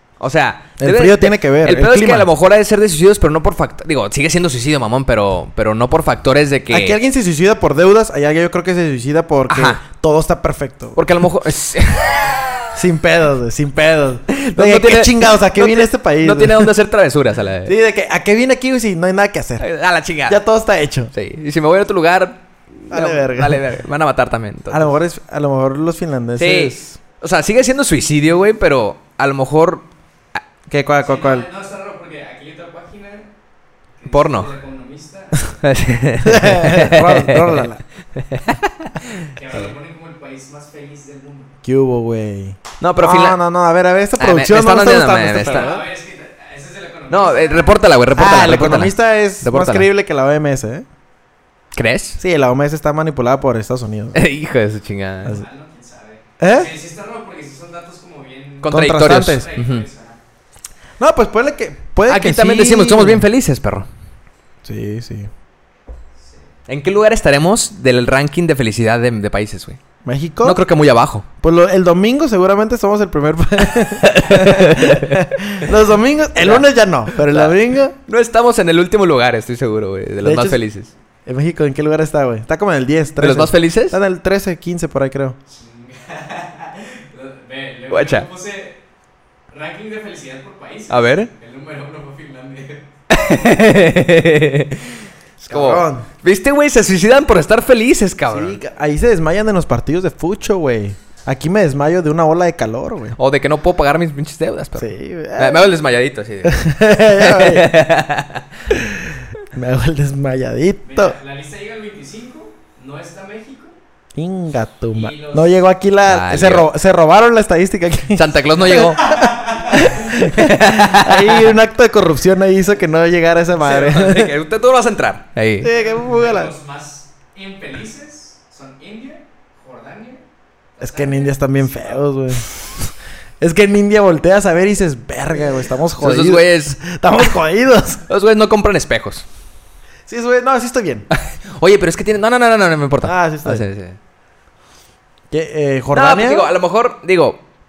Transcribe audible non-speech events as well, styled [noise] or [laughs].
O sea, El debe- frío tiene que ver, El, el pedo es que clima. a lo mejor ha de ser de suicidios, pero no por factores. Digo, sigue siendo suicidio, mamón, pero, pero no por factores de que. Aquí alguien se suicida por deudas, allá yo creo que se suicida porque Ajá. todo está perfecto. güey. Porque a lo mejor. Sin pedos, güey, sin pedos. [laughs] No, Oye, no ¿qué tiene- chingados? ¿A qué no viene ti- este país? No güey? tiene dónde hacer travesuras a la. Sí, de que ¿a qué viene aquí güey, si no hay nada que hacer? A la chingada. Ya todo está hecho. Sí. Y si me voy a otro lugar. Dale no, verga. Dale verga. Me Van a matar también. A lo mejor es- a lo mejor los finlandeses Sí. O sea, sigue siendo suicidio, güey, pero a lo [laughs] mejor. [laughs] ¿Qué cuál cuál Sí, cuál? No, no, está raro porque aquí hay otra página. que dice Porno. El economista. Rol- rólala. Que ahora lo ponen como el país más feliz del mundo. ¿Qué hubo, güey? no, pero no, Finlandia. no, no, a ver, a ver, esta Ah, me- me producción están no me está odiando, gustando me- este me pedo, está- ¿eh? No, es que ese es el economista. No, eh, repórtala, güey, repórtala. Ah, el repórtala. economista es Repórtala. más creíble que la OMS, ¿eh? ¿Crees? [laughs] Sí, la OMS está manipulada por Estados Unidos. Hijo de su chingada. Así. Ah, no, quién sabe. ¿Eh? Sí, sí está raro porque sí son datos como bien... Contradictorios. Contrastantes. Ujú. Contradictorios, ajá. No, pues puede que puede Aquí que también sí. decimos, somos bien felices, perro. Sí, sí. Sí. ¿En qué lugar estaremos del ranking de felicidad de, de países, güey? México. No creo que muy abajo. Pues lo- el domingo seguramente somos el [laughs] primer país. [laughs] Los domingos, el Claro. lunes ya no, pero el Claro. domingo. No estamos en el último lugar, estoy seguro, güey. De los De más hecho, felices. ¿En México en qué lugar está, güey? Está como en el 10, 13. ¿De los más felices? Está en el 13, 15 por ahí creo. [laughs] Ve, le- Guacha. le puse ranking de felicidad por país. A ver. El número uno fue Finlandia. [laughs] es como. Cabrón. ¿Viste, güey? Se suicidan por estar felices, cabrón. Sí, ca- ahí se desmayan en los partidos de fucho, güey. Aquí me desmayo de una ola de calor, güey. O de que no puedo pagar mis pinches deudas, pero. Sí, güey. Me, me [laughs] hago el desmayadito así. de- [laughs] Me hago el desmayadito. Mira, la lista llega al 25, no está México. Inga tu ma- Y los- No llegó aquí la. Valió. Se, ro- se robaron la estadística [laughs] aquí. Santa Claus no llegó. Ahí un acto de corrupción ahí hizo que no llegara esa [laughs] madre. Sí, que Usted tú vas a entrar. Ahí. Sí, qué fúgala. Los más infelices son India, Jordania. Es que en India están bien feos, güey. Es que en India volteas a ver y dices, verga, güey, estamos Esos jodidos. güeyes. Estamos jodidos. Esos güeyes no compran espejos. Sí, güey, no, sí estoy bien. Oye, pero es que tienen. No, no, no, no, no, no me importa. Ah, sí está Ah, bien. sí, sí. ¿Qué, eh, No, Jordania. pues digo, a lo mejor, digo,